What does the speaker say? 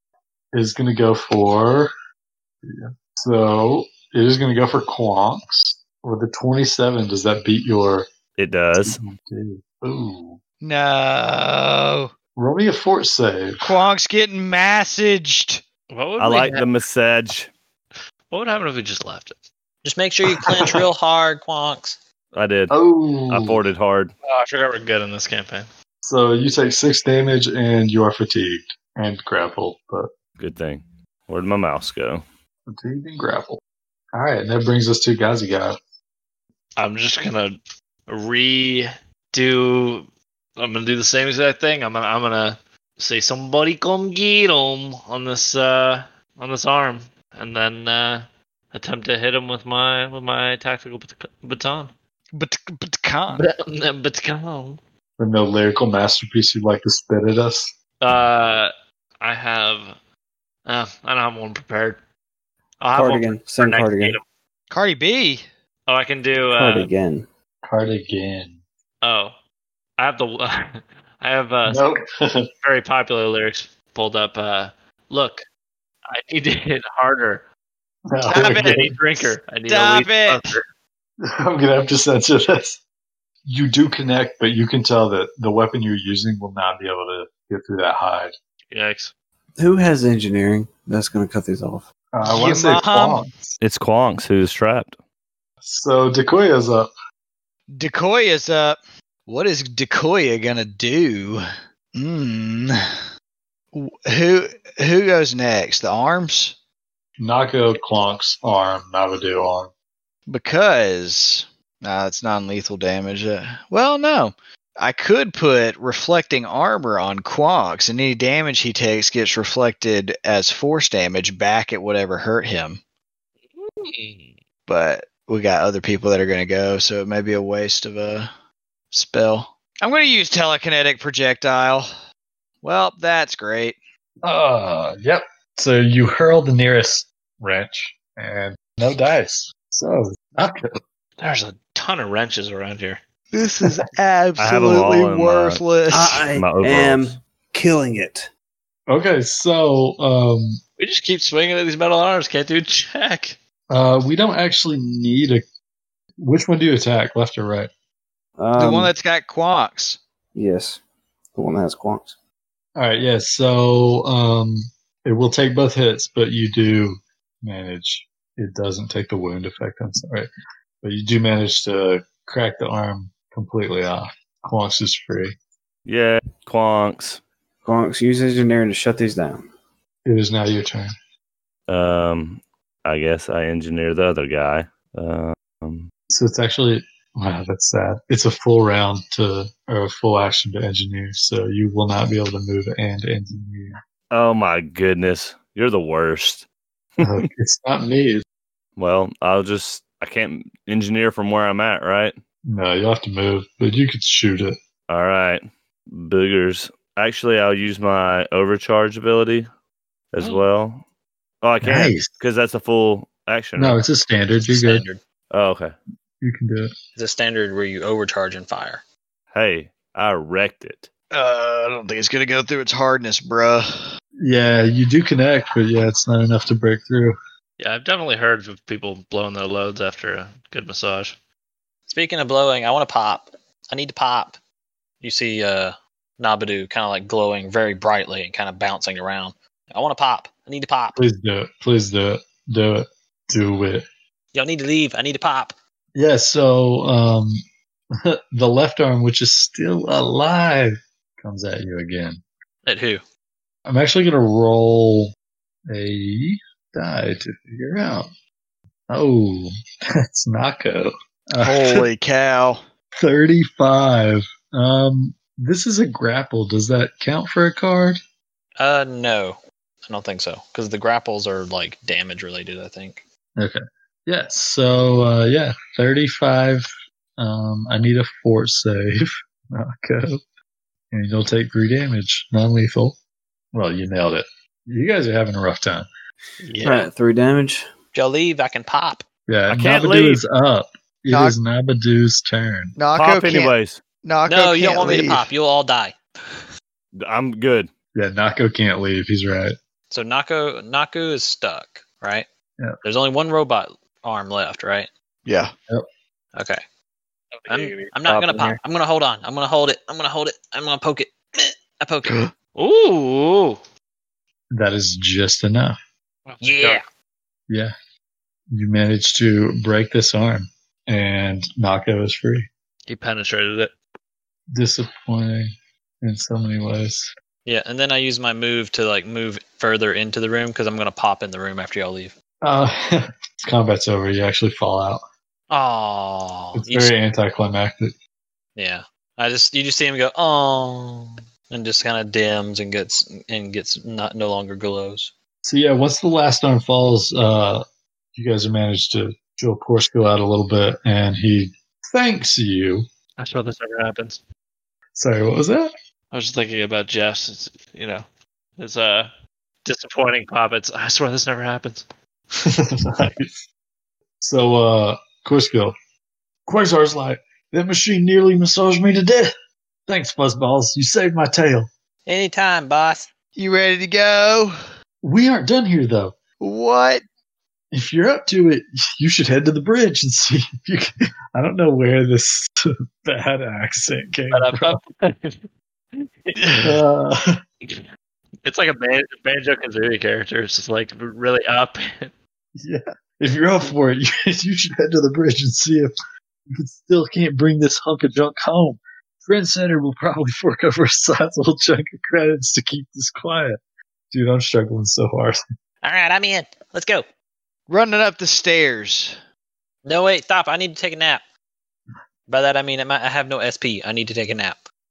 is gonna go for. Yeah. So it is gonna go for Quonks with the twenty-seven. Does that beat your? It does. Okay. Ooh. No. Roll me a fort save. Quonk's getting massaged. What would I we like ha- the massage. What would happen if we just left it? Just make sure you clench real hard, Quonks. I did. Oh, I forded hard. Oh, I forgot we're good in this campaign. So you take six damage and you are fatigued and grappled, but Good thing. Where'd my mouse go? fatigued and grappled. All right, and that brings us to Gazi Guy. I'm just gonna redo. I'm gonna do the same exact thing. I'm gonna I'm gonna say somebody come get him on this uh on this arm, and then uh attempt to hit him with my with my tactical bat- baton. But but can't. uh, baton. The no lyrical masterpiece you'd like to spit at us. Uh, I have. Uh, I don't have one prepared. I'll have one Cardigan. for Send next cardigan. item. Cardi B. Oh, I can do. Uh, Cardigan. Cardigan. Oh, I have the. I have uh, Nope. very popular lyrics pulled up. Uh, look, I need to hit harder. no. Stop I'm a it. lead drinker. I need Stop a lead it. Drinker. I'm gonna have to censor this. You do connect, but you can tell that the weapon you're using will not be able to get through that hide. Yikes! Who has engineering? That's going to cut these off. Uh, I want Your to say mom. Quonks. It's Quonks who's trapped. So Decoya's up. Decoy is up. What is Decoy gonna do? Mm. Wh- Who who goes next? The arms? Nako Quonks arm, Navadu arm. Because nah, it's non-lethal damage. Uh, well, no. I could put reflecting armor on Quox, and any damage he takes gets reflected as force damage back at whatever hurt him. But we got other people that are going to go, so it may be a waste of a spell. I'm going to use telekinetic projectile. Well, that's great. Uh, yep. So you hurl the nearest wrench and no dice. So, not good. There's a ton of wrenches around here. This is absolutely in my- worthless. I My overalls. am killing it. Okay, so um, We just keep swinging at these metal arms. Can't do check. uh, we don't actually need a. Which one do you attack, left or right? Um, the one that's got Quox. yes, the one that has quants. All right, yeah. So um, it will take both hits, but you do manage. It doesn't take the wound effect. I'm sorry, but you do manage to crack the arm completely off. Quonks is free. Yeah, Quonks. Quants use engineering to shut these down. It is now your turn. Um, I guess I engineer the other guy. Um, So it's actually wow, that's sad. It's a full round to or a full action to engineer, so you will not be able to move and engineer. oh my goodness, you're the worst. Uh, it's not me. Well, I'll just I can't engineer from where I'm at, right? No, you'll have to move, but you could shoot it. All right, boogers. Actually, I'll use my overcharge ability as Oh. well. Oh, I can't because that's a full action. No, right? it's a standard. You're good. Standard. Oh, okay. You can do it. The standard where you overcharge and fire. Hey, I wrecked it. Uh, I don't think it's going to go through its hardness, bruh. Yeah, you do connect, but yeah, it's not enough to break through. Yeah, I've definitely heard of people blowing their loads after a good massage. Speaking of blowing, I want to pop. I need to pop. You see uh, Nabadoo kind of like glowing very brightly and kind of bouncing around. I want to pop. I need to pop. Please do it. Please do it. Do it. Do it. Y'all need to leave. I need to pop. Yeah, so um the left arm, which is still alive, comes at you again. At who? I'm actually going to roll a die to figure out. Oh, that's Nako. Uh, Holy cow. 35. Um, this is a grapple. Does that count for a card? Uh, no, I don't think so. Because the grapples are like damage related. I think. Yes. So, uh, yeah, 35. Um, I need a fort save. Nako. And you'll take three damage, non lethal. Well, you nailed it. You guys are having a rough time. Yeah. All right, three damage. Y'all leave. I can pop. Yeah, I can't Nabadoo leave. is up. It is Knock- Nabadoo's turn. Nako Pop can't. anyways. Nako no, you don't can't want me leave. to pop. You'll all die. I'm good. Yeah, Nako can't leave. He's right. So Nako Naku is stuck, right? Yeah. There's only one robot arm left, right? Yeah. Okay. Oh, I'm, I'm not gonna pop. I'm gonna hold on. I'm gonna hold it. I'm gonna hold it. I'm gonna poke it. I poke it. Ooh. That is just enough. yeah. Yeah. You managed to break this arm, and Nako is free. He penetrated it. Disappointing in so many ways. Yeah, and then I use my move to like move further into the room because I'm gonna pop in the room after y'all leave. Uh, combat's over. You actually fall out. Oh, It's very anticlimactic. yeah. I just you just see him go oh, and just kind of dims and gets and gets not no longer glows. So yeah, once the last arm falls, uh, you guys have managed to drill Corsico out a little bit, and he thanks you. I swear this never happens. Sorry, what was that? I was just thinking about Jeff's. It's, you know, his uh, disappointing poppets. I swear this never happens. nice. So, uh, Corsico, Quasar's like, that machine nearly massaged me to death. Thanks, Buzzballs. You saved my tail. Anytime, boss. You ready to go? We aren't done here, though. What? If you're up to it, you should head to the bridge and see if you can. I don't know where this bad accent came from. it's Uh, like a ban- banjo kazooie character. It's just like really up. yeah. If you're up for it, you, you should head to the bridge and see if you can- still can't bring this hunk of junk home. Friend Center will probably fork over a sizable chunk of credits to keep this quiet. Dude, I'm struggling so hard. All right, I'm in. Let's go. Running up the stairs. No, wait, stop. I need to take a nap. By that I mean I might- I have no SP. I need to take a nap.